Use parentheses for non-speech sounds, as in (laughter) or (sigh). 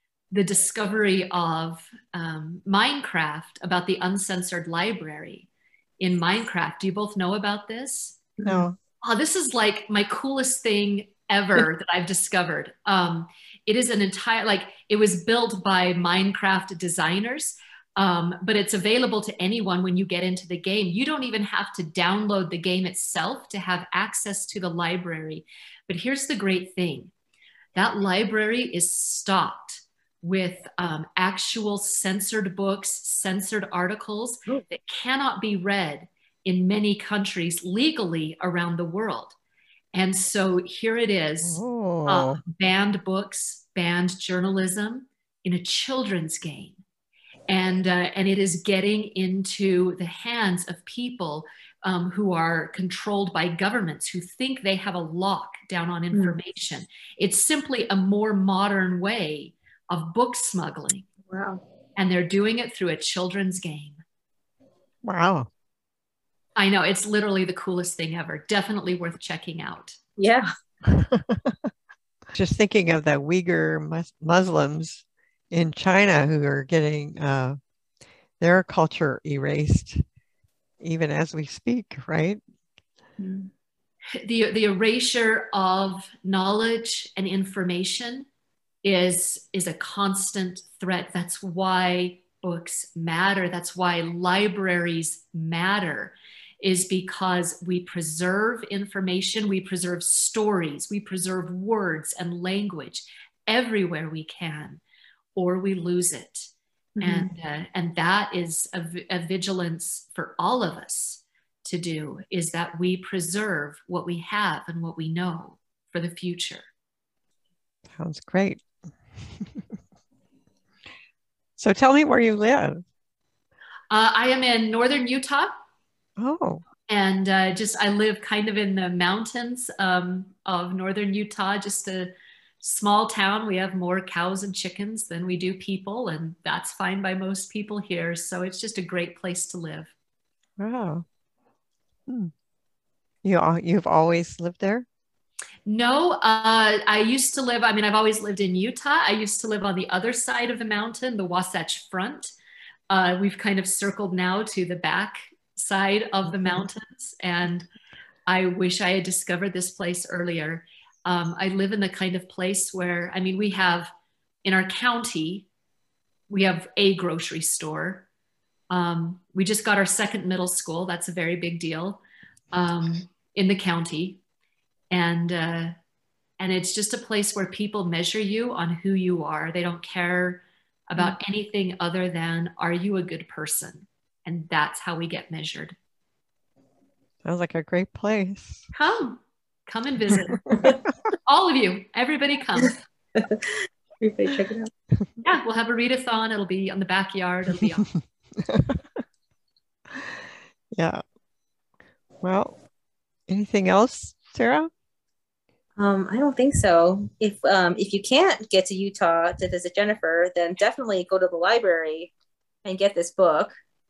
the discovery of um, Minecraft about the uncensored library in Minecraft. Do you both know about this? No. Oh, this is like my coolest thing ever (laughs) that I've discovered. Um, it is an entire, like, it was built by Minecraft designers, um, but it's available to anyone when you get into the game. You don't even have to download the game itself to have access to the library. But here's the great thing that library is stocked with um, actual censored books, censored articles oh. that cannot be read in many countries legally around the world. And so here it is oh. uh, banned books, banned journalism in a children's game. And, uh, and it is getting into the hands of people um, who are controlled by governments who think they have a lock down on hmm. information. Mm. It's simply a more modern way of book smuggling. Wow. And they're doing it through a children's game. Wow. I know it's literally the coolest thing ever. Definitely worth checking out. Yeah. (laughs) Just thinking of the Uyghur mus- Muslims in China who are getting uh, their culture erased even as we speak, right? Mm. The, the erasure of knowledge and information is, is a constant threat. That's why books matter. That's why libraries matter, is because we preserve information, we preserve stories, we preserve words and language everywhere we can, or we lose it. Mm-hmm. And, uh, and that is a, a vigilance for all of us to do is that we preserve what we have and what we know for the future. Sounds great. (laughs) so tell me where you live. Uh, I am in northern Utah. Oh. And uh, just I live kind of in the mountains um, of northern Utah, just a small town. We have more cows and chickens than we do people, and that's fine by most people here. So it's just a great place to live. Wow. Hmm. You you've always lived there? No, uh, I used to live. I mean, I've always lived in Utah. I used to live on the other side of the mountain, the Wasatch Front. Uh, we've kind of circled now to the back side of the mm-hmm. mountains, and I wish I had discovered this place earlier. Um, I live in the kind of place where, I mean, we have in our county, we have a grocery store. Um, we just got our second middle school. That's a very big deal um, in the county. And, uh, and it's just a place where people measure you on who you are. They don't care about mm-hmm. anything other than, are you a good person? And that's how we get measured. Sounds like a great place. Come. Come and visit. (laughs) All of you, everybody come. (laughs) Everybody check it out. Yeah, we'll have a readathon. It'll be on the backyard. It'll be on. (laughs) yeah. Well, anything else, Sarah? Um, I don't think so. If um, if you can't get to Utah to visit Jennifer, then definitely go to the library and get this book.